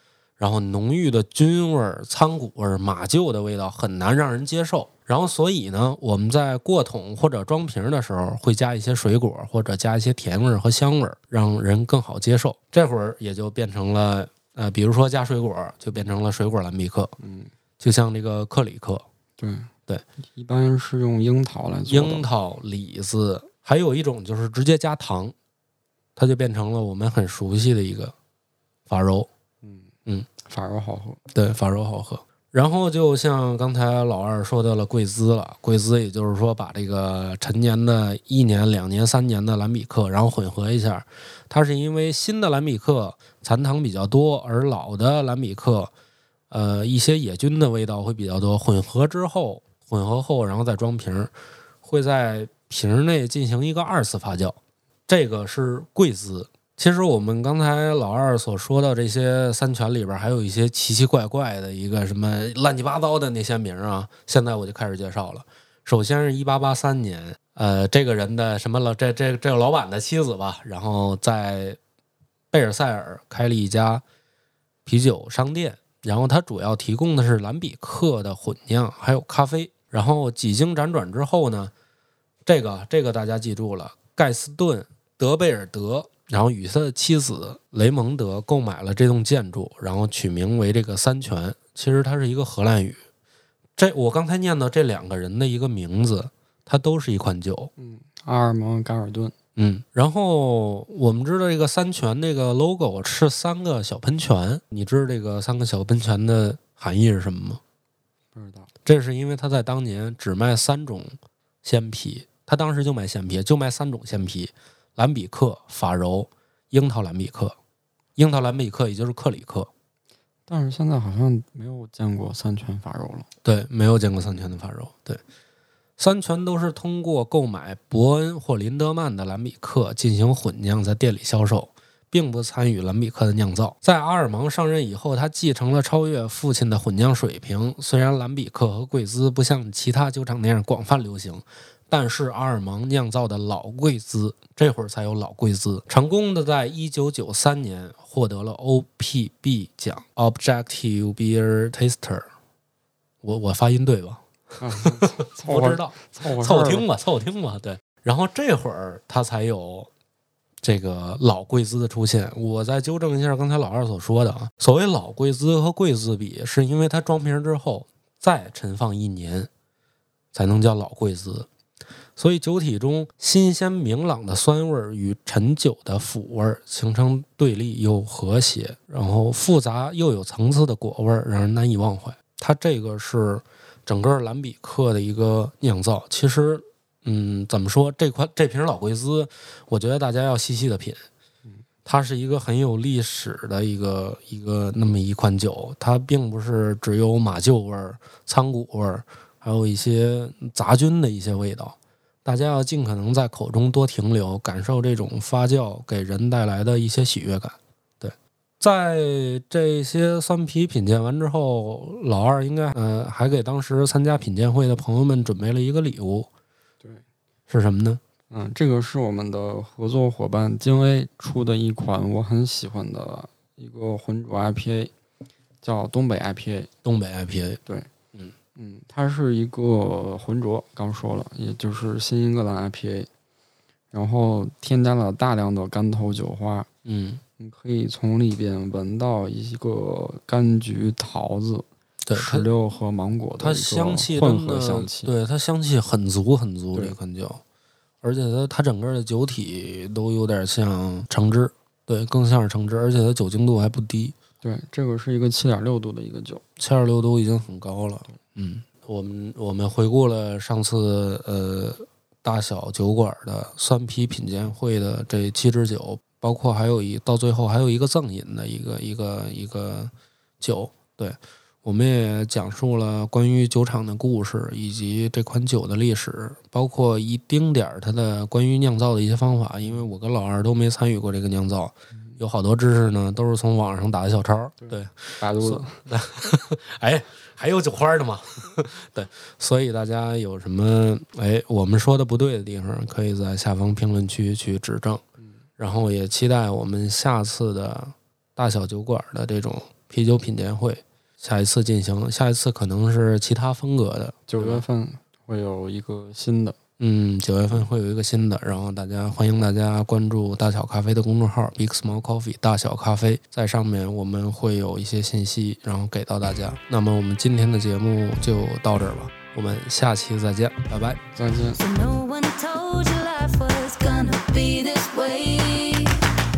然后浓郁的菌味儿、仓谷味儿、马厩的味道很难让人接受。然后所以呢，我们在过桶或者装瓶的时候，会加一些水果或者加一些甜味儿和香味儿，让人更好接受。这会儿也就变成了呃，比如说加水果，就变成了水果兰比克，嗯，就像这个克里克，对对，一般是用樱桃来做的。樱桃、李子，还有一种就是直接加糖，它就变成了我们很熟悉的一个法柔。嗯嗯，反而好喝。对，法柔好喝。然后就像刚才老二说到了贵兹了，贵兹也就是说把这个陈年的一年、两年、三年的兰比克，然后混合一下。它是因为新的兰比克残糖比较多，而老的兰比克，呃，一些野菌的味道会比较多。混合之后，混合后，然后再装瓶儿，会在瓶儿内进行一个二次发酵。这个是贵兹。其实我们刚才老二所说的这些三全里边，还有一些奇奇怪怪的一个什么乱七八糟的那些名儿啊，现在我就开始介绍了。首先是一八八三年，呃，这个人的什么了，这这这个老板的妻子吧，然后在贝尔塞尔开了一家啤酒商店，然后它主要提供的是兰比克的混酿，还有咖啡。然后几经辗转之后呢，这个这个大家记住了，盖斯顿德贝尔德，然后与他的妻子雷蒙德购买了这栋建筑，然后取名为这个三泉。其实它是一个荷兰语。这我刚才念到这两个人的一个名字，它都是一款酒。嗯，阿尔蒙·嘎尔顿。嗯，然后我们知道这个三泉这个 logo 是三个小喷泉，你知道这个三个小喷泉的含义是什么吗？不知道，这是因为他在当年只卖三种鲜啤，他当时就卖鲜啤，就卖三种鲜啤：兰比克、法柔、樱桃兰比克。樱桃兰比克也就是克里克，但是现在好像没有见过三全法肉了。对，没有见过三全的法柔，对，三全都是通过购买伯恩或林德曼的兰比克进行混酿，在店里销售。并不参与兰比克的酿造。在阿尔芒上任以后，他继承了超越父亲的混酿水平。虽然兰比克和贵兹不像其他酒厂那样广泛流行，但是阿尔芒酿造的老贵兹，这会儿才有老贵兹，成功的在1993年获得了 OPB 奖 （Objective Beer Taster）。我我发音对吧？啊凑不知合道，凑凑合事儿吧听吧，凑听吧，对。然后这会儿他才有这个老贵兹的出现。我再纠正一下刚才老二所说的啊，所谓老贵兹和贵兹比，是因为它装瓶之后再陈放一年，才能叫老贵兹。所以酒体中新鲜明朗的酸味儿与陈酒的腐味儿形成对立又和谐，然后复杂又有层次的果味儿让人难以忘怀。它这个是整个兰比克的一个酿造。其实，嗯，怎么说这款这瓶老贵兹，我觉得大家要细细的品。它是一个很有历史的一个一个那么一款酒，它并不是只有马厩味儿、仓谷味儿，还有一些杂菌的一些味道。大家要尽可能在口中多停留，感受这种发酵给人带来的一些喜悦感。对，在这些酸啤品鉴完之后，老二应该呃还给当时参加品鉴会的朋友们准备了一个礼物，对，是什么呢？嗯，这个是我们的合作伙伴金威出的一款我很喜欢的一个浑浊 IPA，叫东北 IPA。东北 IPA，嗯，它是一个浑浊，刚说了，也就是新英格兰 IPA，然后添加了大量的干头酒花，嗯，你可以从里边闻到一个柑橘、桃子、对，石它榴和芒果的它一个香气混真合的，香气。对它香气很足很足，对这款酒，而且它它整个的酒体都有点像橙汁，对，更像是橙汁，而且它酒精度还不低。对，这个是一个七点六度的一个酒。七十六度已经很高了。嗯，我们我们回顾了上次呃大小酒馆的酸啤品鉴会的这七支酒，包括还有一到最后还有一个赠饮的一个一个一个酒，对。我们也讲述了关于酒厂的故事，以及这款酒的历史，包括一丁点儿它的关于酿造的一些方法。因为我跟老二都没参与过这个酿造，有好多知识呢都是从网上打的小抄。嗯对，百度的，哎，还有酒花的嘛？ 对，所以大家有什么哎我们说的不对的地方，可以在下方评论区去指正。然后也期待我们下次的大小酒馆的这种啤酒品鉴会，下一次进行，下一次可能是其他风格的。九月份会有一个新的。嗯，九月份会有一个新的，然后大家欢迎大家关注大小咖啡的公众号 Big Small Coffee 大小咖啡，在上面我们会有一些信息，然后给到大家。那么我们今天的节目就到这儿吧，我们下期再见，拜拜。再见。 So no one told